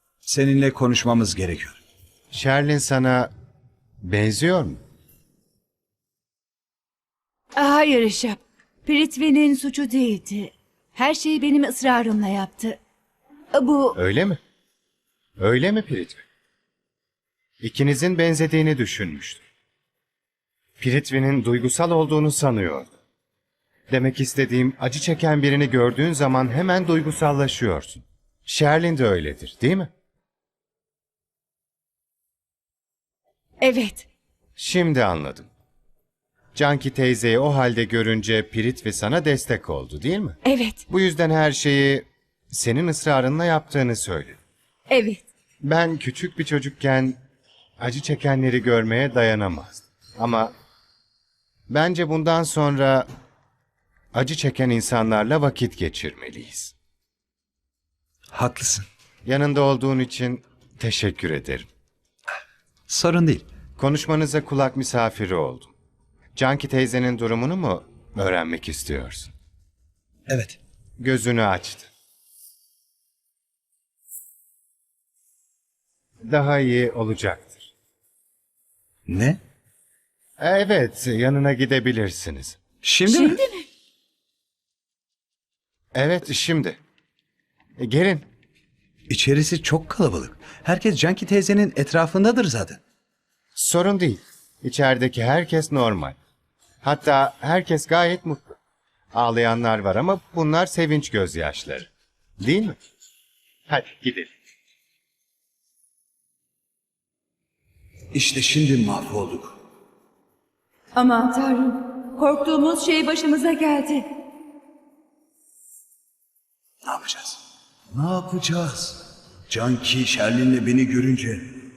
seninle konuşmamız gerekiyor. Sherlin sana benziyor mu? Hayır Şap, Pritvi'nin suçu değildi. Her şeyi benim ısrarımla yaptı. Bu Öyle mi? Öyle mi Piritvi? İkinizin benzediğini düşünmüştüm. Piritvi'nin duygusal olduğunu sanıyordum. Demek istediğim acı çeken birini gördüğün zaman hemen duygusallaşıyorsun. Sherlin de öyledir değil mi? Evet. Şimdi anladım. Canki teyzeyi o halde görünce Piritvi sana destek oldu değil mi? Evet. Bu yüzden her şeyi senin ısrarınla yaptığını söyledi. Evet. Ben küçük bir çocukken acı çekenleri görmeye dayanamazdım. Ama bence bundan sonra acı çeken insanlarla vakit geçirmeliyiz. Haklısın. Yanında olduğun için teşekkür ederim. Sorun değil. Konuşmanıza kulak misafiri oldum. Canki teyzenin durumunu mu öğrenmek istiyorsun? Evet. Gözünü açtı. Daha iyi olacaktır. Ne? Evet, yanına gidebilirsiniz. Şimdi, mi? Evet, şimdi. E, Gelin. İçerisi çok kalabalık. Herkes Canki teyzenin etrafındadır zaten. Sorun değil. İçerideki herkes normal. Hatta herkes gayet mutlu. Ağlayanlar var ama bunlar sevinç gözyaşları. Değil mi? Hadi gidelim. İşte şimdi mahvolduk. Aman tanrım. Korktuğumuz şey başımıza geldi. Ne yapacağız? Ne yapacağız? Canki Şerlin'le beni görünce